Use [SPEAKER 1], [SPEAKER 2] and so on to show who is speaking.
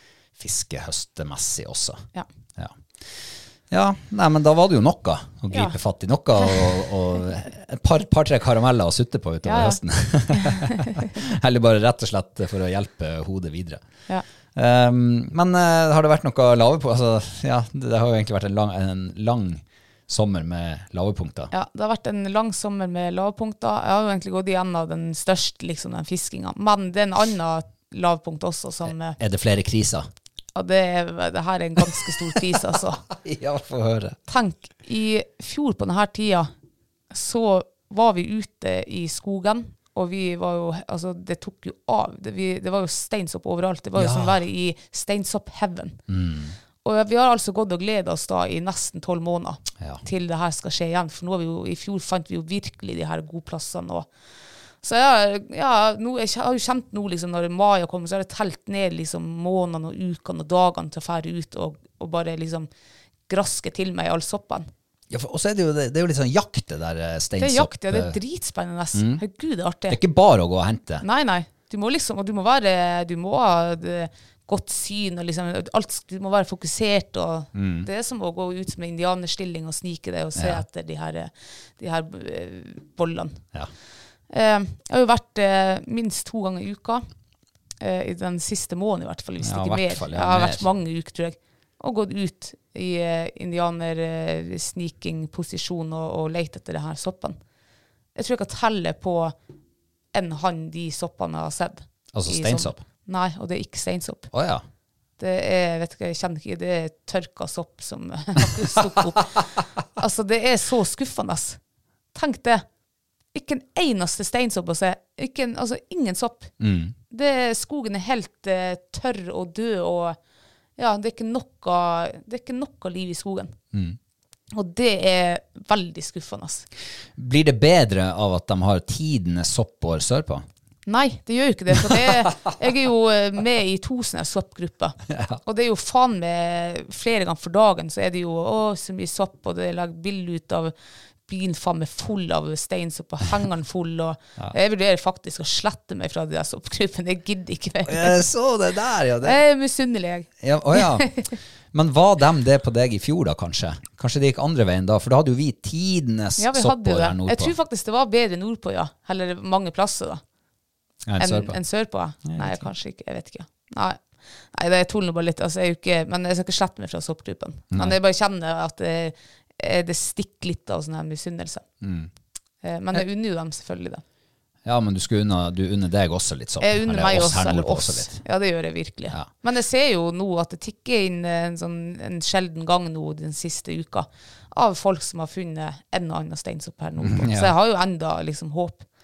[SPEAKER 1] fiskehøstemessig også.
[SPEAKER 2] ja.
[SPEAKER 1] Ja. ja, nei, men da var det jo noe å gripe
[SPEAKER 2] Ja.
[SPEAKER 1] fatt i. Noe og, og et par- par-tre karameller å sutte på utover
[SPEAKER 2] Ja, ja.
[SPEAKER 1] høsten. Eller bare rett og slett for å hjelpe hodet videre.
[SPEAKER 2] ja.
[SPEAKER 1] Um, men eh, har det vært noe lave på? Altså, ja, det har jo egentlig vært en lang, en lang sommer med lavepunkter.
[SPEAKER 2] Ja, det har vært en lang sommer med lavpunkter. Jeg har jo egentlig gått igjennom den største, liksom, den fiskinga. Men det er en annen lavpunkt også som eh,
[SPEAKER 1] Er det flere kriser?
[SPEAKER 2] Ja, det, er- det her er en ganske stor krise, altså.
[SPEAKER 1] Ja, få høre.
[SPEAKER 2] Tenk, i fjor på denne tida så var vi ute i skogen, og vi var jo Altså, det tok jo av. Det, vi, det var jo steinsopp overalt. Det var jo
[SPEAKER 1] Ja.
[SPEAKER 2] som å være i steinsoppheaven. Og vi har altså gått og gleda oss da i nesten tolv måneder
[SPEAKER 1] Ja.
[SPEAKER 2] til det her skal skje igjen. For nå har vi jo, i fjor fant vi jo virkelig de her gode plassene. Og, så ja, ja nå, jeg har jo kjent nå liksom, når mai har kommet, så har jeg telt ned liksom, månedene og ukene og dagene til å fære ut og, og bare liksom graske til meg i all soppen.
[SPEAKER 1] Ja, for, og så er det jo, det, det er jo litt sånn jakt, det der eh,
[SPEAKER 2] Det er
[SPEAKER 1] steinsopp.
[SPEAKER 2] jakt, ja. Det er dritspennende. Herregud, det er
[SPEAKER 1] Det
[SPEAKER 2] artig.
[SPEAKER 1] er ikke bare å gå og hente.
[SPEAKER 2] Nei, nei. Du må liksom, og du må være Du må ha det, godt syn, og liksom alt sk- Du må være fokusert, og Det er som å gå ut med indianerstilling og snike deg og se etter de her, eh, de her eh, bollene.
[SPEAKER 1] Ja.
[SPEAKER 2] Eh, jeg har jo vært eh, minst to ganger i uka. Eh, I den siste måneden, i hvert fall. Hvis
[SPEAKER 1] Ja,
[SPEAKER 2] ikke
[SPEAKER 1] i hvert
[SPEAKER 2] mer.
[SPEAKER 1] fall, ja,
[SPEAKER 2] jeg har
[SPEAKER 1] mer.
[SPEAKER 2] vært mange uker, tror jeg. Og gått ut i eh, indianersnikingposisjon og, og lett etter det her soppen. Jeg tror jeg kan telle på en hann de soppene jeg har sett.
[SPEAKER 1] Altså
[SPEAKER 2] i sommer.
[SPEAKER 1] steinsopp?
[SPEAKER 2] Nei, og det er ikke steinsopp.
[SPEAKER 1] Å ja.
[SPEAKER 2] Det er, vet ikke, jeg kjenner ikke, det er tørka sopp som har stukket opp. Altså, det er så skuffende. ass. Tenk det. Ikke en eneste steinsopp å se. Ikke en, altså, ingen sopp. Det, skogen er helt eh, tørr og død, og ja, det, er ikke noe, det er ikke noe liv i skogen. Og det er veldig skuffende. ass.
[SPEAKER 1] Blir det bedre av at de har tidenes soppår sørpå?
[SPEAKER 2] Nei, det gjør jo ikke det. For det er, jeg er jo eh, med i to sånne soppgrupper. Og det er jo faen meg flere ganger for dagen så er det jo å, så mye sopp, og det er lagd bilde ut av byen faen meg full av steinsopp, og hengeren full, og jeg vurderer faktisk å slette meg fra de der soppgruppene. Jeg gidder ikke mer.
[SPEAKER 1] Jeg så det der, ja. Det.
[SPEAKER 2] Jeg er misunnelig, jeg.
[SPEAKER 1] ja å ja. Men var de det på deg i fjor, da, kanskje? Kanskje det gikk andre veien da? For da hadde jo vi tidenes
[SPEAKER 2] Ja, vi hadde jo
[SPEAKER 1] soppår
[SPEAKER 2] det.
[SPEAKER 1] her
[SPEAKER 2] Jeg tror
[SPEAKER 1] nordpå.
[SPEAKER 2] faktisk det var bedre nordpå, ja. Eller mange plasser, da.
[SPEAKER 1] Ja, en
[SPEAKER 2] enn
[SPEAKER 1] sørpå.
[SPEAKER 2] enn sørpå. ja. Nei, kanskje ikke. Jeg vet ikke. Nei, Nei det er tull bare litt. Altså, jeg er jo ikke, men jeg skal ikke slette meg fra soppgruppen. Men jeg bare kjenner at det, eh, det stikker litt av sånn her misunnelse.
[SPEAKER 1] Mm.
[SPEAKER 2] Eh, Men jeg unner jo dem selvfølgelig det.
[SPEAKER 1] Ja, men du skulle unna, du unner deg også litt sopp.
[SPEAKER 2] Jeg unner
[SPEAKER 1] Eller
[SPEAKER 2] meg
[SPEAKER 1] oss
[SPEAKER 2] også,
[SPEAKER 1] her
[SPEAKER 2] eller
[SPEAKER 1] nordpå
[SPEAKER 2] oss.
[SPEAKER 1] litt.
[SPEAKER 2] Ja, det gjør jeg virkelig.
[SPEAKER 1] Ja.
[SPEAKER 2] Men jeg ser jo nå at det tikker inn eh, en, sånn, en sjelden gang nå den siste uka av folk som har funnet en og annen steinsopp her nordpå.
[SPEAKER 1] Ja.
[SPEAKER 2] Så jeg har jo enda liksom håp.